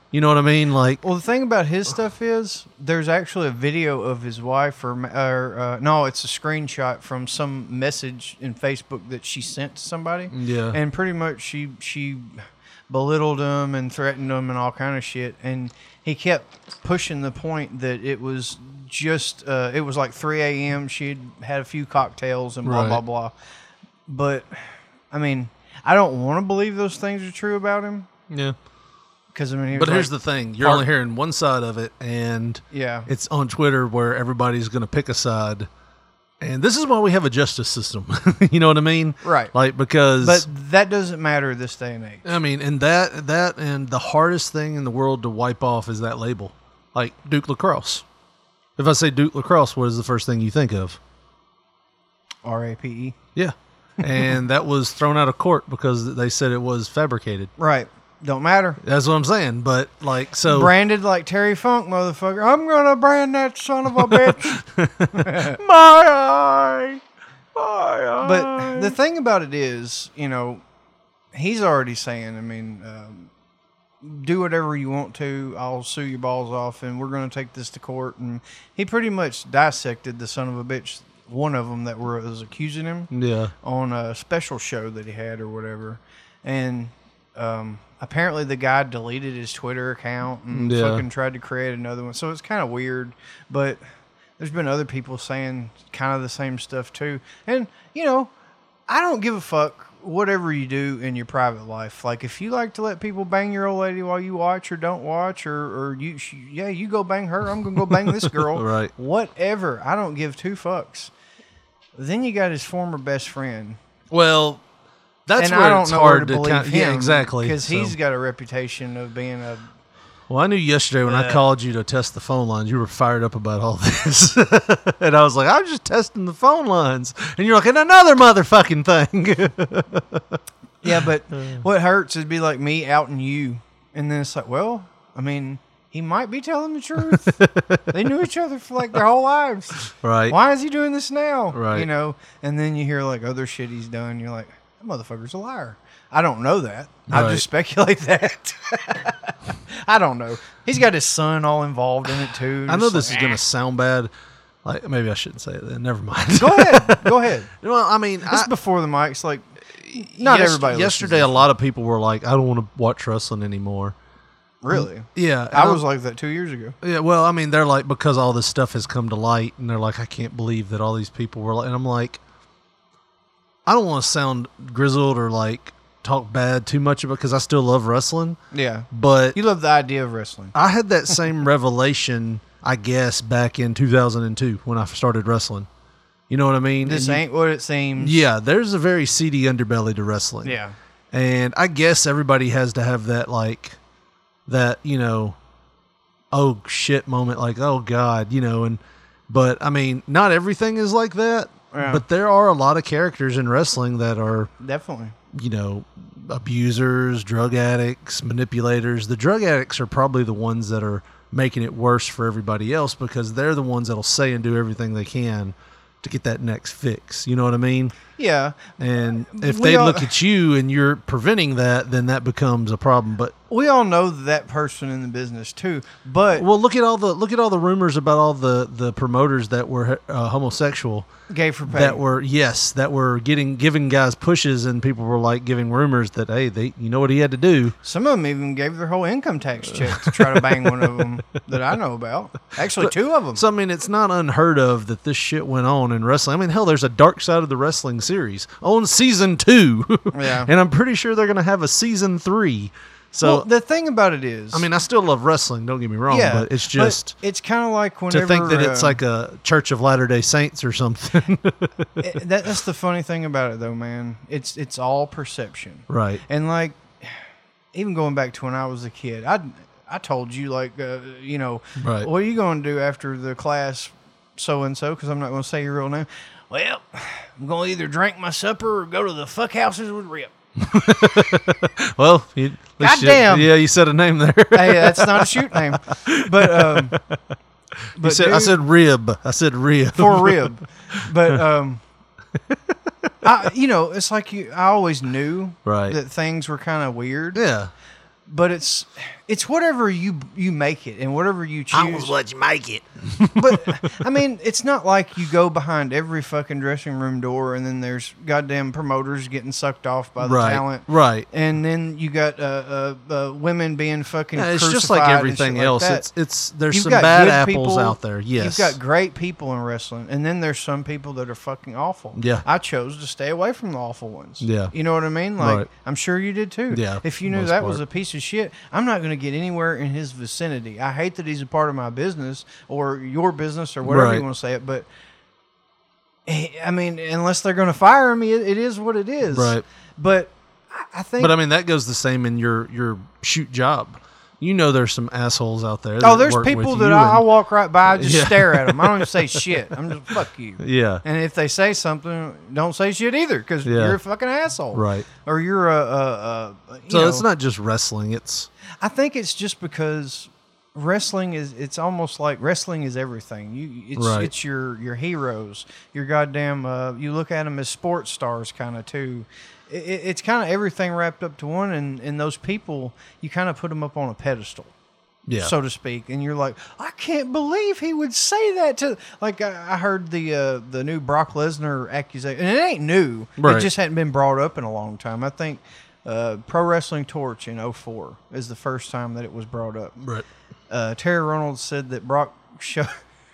You know what I mean? Like, Well, the thing about his stuff is there's actually a video of his wife, or, ma- or uh, no, it's a screenshot from some message in Facebook that she sent to somebody. Yeah. and pretty much she she belittled him and threatened him and all kind of shit, and he kept pushing the point that it was just uh, it was like 3 a.m. She had had a few cocktails and blah blah Right. blah, but I mean, I don't want to believe those things are true about him yeah. because I mean, he was But here's the like- thing: you're part- only hearing one side of it, and yeah. it's on Twitter where everybody's going to pick a side. And this is why we have a justice system. you know what I mean? Right. Like because But that doesn't matter this day and age. I mean, and that that and the hardest thing in the world to wipe off is that label, like Duke Lacrosse. If I say Duke Lacrosse, what is the first thing you think of? R A P E. Yeah, and that was thrown out of court because they said it was fabricated. Right. Don't matter. That's what I'm saying. But like, so Branded like Terry Funk, motherfucker. I'm gonna brand that son of a bitch. my eye, my eye. but the thing about it is, you know, he's already saying. I mean, um, do whatever you want to. I'll sue your balls off, and we're gonna take this to court. And he pretty much dissected the son of a bitch. One of them that was accusing him. yeah, on a special show that he had or whatever, and um, apparently the guy deleted his Twitter account and Yeah. fucking tried to create another one. So it's kind of weird, but there's been other people saying kind of the same stuff too. And you know, I don't give a fuck whatever you do in your private life. Like if you like to let people bang your old lady while you watch or don't watch or or you sh- yeah, you go bang her, I'm going to go bang this girl. Right. Whatever. I don't give two fucks. Then you got his former best friend well, that's and where I don't it's know hard where to, to believe count- him. Yeah, exactly. Because so- he's got a reputation of being a. Well, I knew yesterday when I called you to test the phone lines, you were fired up about all this. and I was like, I'm just testing the phone lines. And you're like, and another motherfucking thing. Yeah, but what hurts is be like me outing you, and then it's like, well, I mean, he might be telling the truth. they knew each other for like their whole lives. right. Why is he doing this now? Right. You know, and then you hear like other shit he's done. You're like, that motherfucker's a liar. I don't know that. I Right. just speculate that. I don't know. He's got his son all involved in it too. I know Just this is like, going to sound bad. Like maybe I shouldn't say it then. Never mind. Go ahead. Go ahead. well, I mean, This I, is before the mics. Like, not yes- everybody. listens to Yesterday, a this. lot of people were like, "I don't want to watch wrestling anymore." really. Yeah, I and was I'm- like that two years ago. yeah. Well, I mean, they're like because all this stuff has come to light, and they're like, "I can't believe that all these people were like," and I'm like, I don't want to sound grizzled or like talk bad too much about because I still love wrestling, Yeah, but you love the idea of wrestling. I had that same revelation, I guess, back in 2002 when I started wrestling. You know what I mean? This And you- ain't what it seems. Yeah, there's a very seedy underbelly to wrestling. Yeah. And I guess everybody has to have that, like, that, you know, oh shit moment, like, oh God, you know, and, but I mean, not everything is like that. Yeah. But there are a lot of characters in wrestling that are definitely. you know, abusers, drug addicts, manipulators. The drug addicts are probably the ones that are making it worse for everybody else because they're the ones that'll say and do everything they can to get that next fix. You know what I mean? Yeah, And if Uh, We they all- look at you and you're preventing that, then that becomes a problem. But we all know that person in the business too. But well, look at all the look at all the rumors about all the the promoters that were uh, homosexual gay for pay. that were yes that were getting giving guys pushes and people were like giving rumors that hey they you know what he had to do Some of them even gave their whole income tax check to try to bang one of them that I know about. Actually, two of them. So I mean, it's not unheard of that this shit went on in wrestling. I mean, hell, there's a Dark Side of the Wrestling series on season two, Yeah. and I'm pretty sure they're gonna have a season three. So well, the thing about it is, uh, I mean, I still love wrestling. Don't get me wrong, yeah, but it's just it's kind of like to whenever think that it's uh, like a Church of Latter Day Saints or something, it- that, that's the funny thing about it though, man. It's it's all perception, right? and like even going back to when I was a kid, I I told you like uh, you know Right. what are you going to do after the class so and so because I'm not going to say your real name. Well, I'm going to either drink my supper or go to the fuck houses with Rip. Well, you, at least you- Goddamn. yeah, you said a name there. hey, that's not a shoot name, but um, but you said I dude, said rib. I said rib. for rib, but um, I you know it's like you I always knew Right. that things were kind of weird, yeah, but it's it's whatever you you make it and whatever you choose. what you make it. but I mean, it's not like you go behind every fucking dressing room door and then there's goddamn promoters getting sucked off by the Right, talent, right. And then you got uh, uh, uh, women being fucking. Yeah, it's just crucified like and everything shit like else. that. it's it's there's You've some got bad good apples people, out there. Yes, You've got great people in wrestling, and then there's some people that are fucking awful. Yeah. I chose to stay away from the awful ones. Yeah. You know what I mean? Like, Right. I'm sure you did too. Yeah, If for you the knew most that was part. a piece of shit, I'm not going to get anywhere in his vicinity. I hate that he's a part of my business or your business or whatever Right. you want to say it, but. eh, I mean, unless they're going to fire me, it, it is what it is. Right. But I- I think. But I mean, that goes the same in your your shoot job. You know, there's some assholes out there. oh, that there's work with people you that I, I and- walk right by, I just Yeah. stare at them. I don't even say shit. I'm just fuck you. yeah, And if they say something, don't say shit either because Yeah. you're a fucking asshole. Right. Or you're a. a, a you so know, it's not just wrestling. It's I think it's just because wrestling is it's almost like wrestling is everything you it's Right. it's your your heroes your goddamn uh you look at them as sports stars kind of too it, it- it's kind of everything wrapped up to one and and those people you kind of put them up on a pedestal yeah, so to speak. And you're like, I can't believe he would say that to. Like I, I heard the uh, the new Brock Lesnar accusation, and it ain't new. It Right. just hadn't been brought up in a long time. I think uh, Pro Wrestling Torch in 04 is the first time that it was brought up. right. Uh, Terry Reynolds said that Brock showed